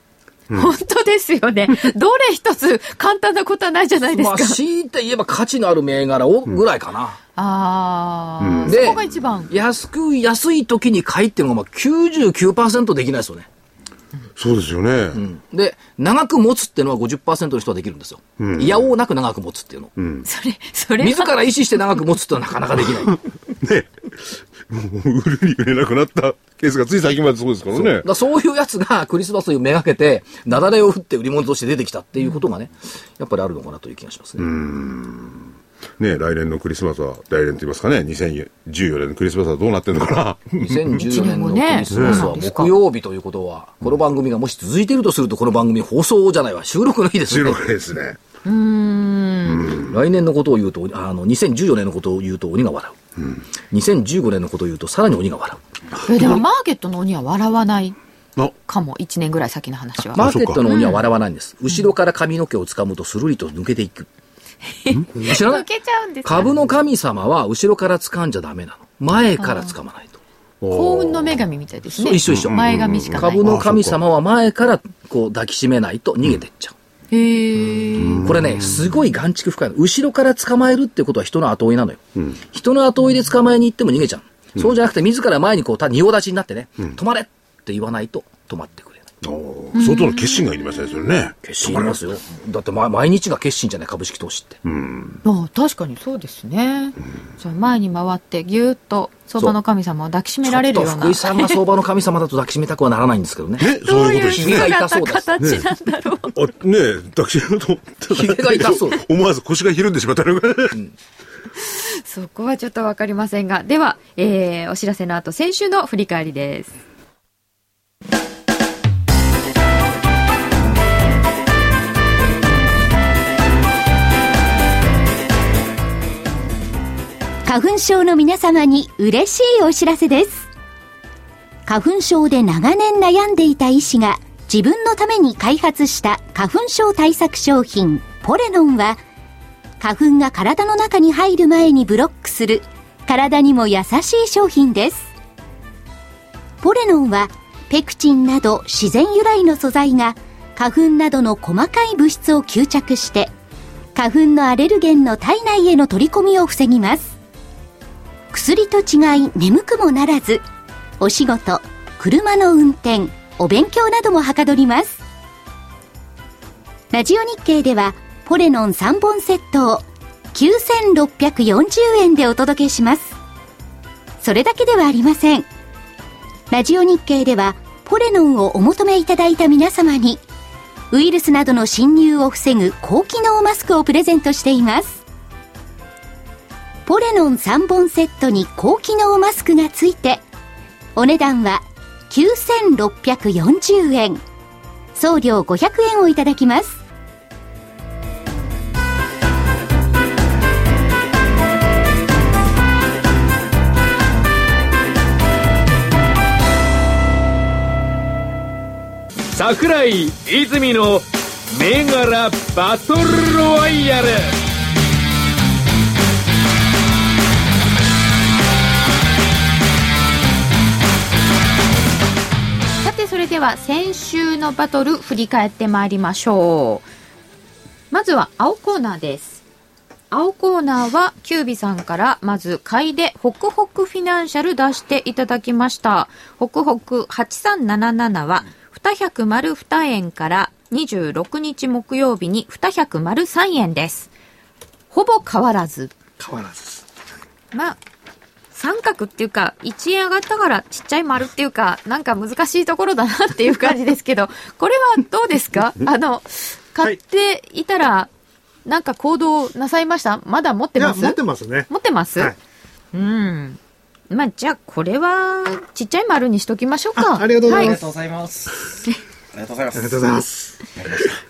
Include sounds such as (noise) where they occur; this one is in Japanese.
当ですよ (laughs) ね。どれ一つ簡単なことはないじゃないですまかあ、。強いて言えば価値のある銘柄をぐらいかな。ああ、そでこが一番。安く、安い時に買いっていうのがまあ99%できないですよね。そうですよね。で、長く持つっていうのは50%の人はできるんですよ。いやおうなく長く持つっていうの。それ、それは自ら意思して長く持つってのはなかなかできない。ねえもう売るに売れなくなったケースがつい最近までそうですからそうだねか。らそういうやつがクリスマスにめがけて、雪崩を打って売り物として出てきたっていうことがね、やっぱりあるのかなという気がしますね。ねえ来年のクリスマスは、来年と言いますかね、2014年のクリスマスはどうなってんのかな。 2014年のうクんリスマスはねうん木曜日ということは、この番組がもし続いているとすると、この番組放送じゃないわ、収録の日です収よね。録ですね。来年のことを言うと、あの、2014年のことを言うと鬼が笑う。 2015年のことを言うとさらに鬼が笑うえでもマーケットの鬼は笑わないあ、かも1年ぐらい先の話はマーケットの鬼は笑わないんです、後ろから髪の毛を掴むとスルリと抜けていく、知らない抜けちゃうんですか株の神様は後ろから掴んじゃダメなの前から掴まないと幸運の女神みたいですねそう一緒一緒前髪しかない株の神様は前からこう抱きしめないと逃げてっちゃう、へーこれね、すごい眼蓄深いの。後ろから捕まえるってことは人の後追いなのよ。人の後追いで捕まえに行っても逃げちゃう。そうじゃなくて、自ら前にこう、た仁王立ちになってね、止まれって言わないと止まってくれない。おー相当の決心がいりますね、それね。決心いりますよ。だって、ま、毎日が決心じゃない、株式投資って。ああ確かにそうですね、じゃあ前に回ってぎゅーっと相場の神様を抱きしめられるようちょっとな福井さんが相場の神様だと抱きしめたくはならないんですけどね。 (laughs) ね、そういうことですひげね。が痛そうだし。姿形なんだろう、あ、ねえ、抱きしめようと思ったらひげが痛そう。思わず腰がひるんでしまったのが。そこはちょっとわかりませんがでは、えーお知らせの後先週の振り返りです花粉症の皆様に嬉しいお知らせです。花粉症で長年悩んでいた医師が自分のために開発した花粉症対策商品ポレノンは花粉が体の中に入る前にブロックする体にも優しい商品です。ポレノンはペクチンなど自然由来の素材が花粉などの細かい物質を吸着して花粉のアレルゲンの体内への取り込みを防ぎます。薬と違い眠くもならずお仕事車の運転お勉強などもはかどりますラジオ日経ではポレノン3本セットを9640円でお届けしますそれだけではありませんラジオ日経ではポレノンをお求めいただいた皆様にウイルスなどの侵入を防ぐ高機能マスクをプレゼントしていますポレノン3本セットに高機能マスクがついてお値段は9640円送料500円をいただきます桜井泉の銘柄バトルロワイヤルさてそれでは先週のバトル振り返ってまいりましょうまずは青コーナーです青コーナーはキュービさんからまず買いでホクホクフィナンシャル出していただきましたホクホク8377は2 0 0丸2円から26日木曜日に2 0 0丸3円ですほぼ変わらず変わらず。まあ、三角っていうか、1円上がったからちっちゃい丸っていうか、なんか難しいところだなっていう感じですけど、 (laughs) これはどうです (laughs) かあの、買っていたら、なんか行動なさいましたまだ持っいてや、ます持ってますね。持ってます、はい。うん。まあ、じゃあ、これは、ちっちゃい丸にしときましょうか。あありがとうございまありがすとうございます。ありがとうございまありがすとう。ございます。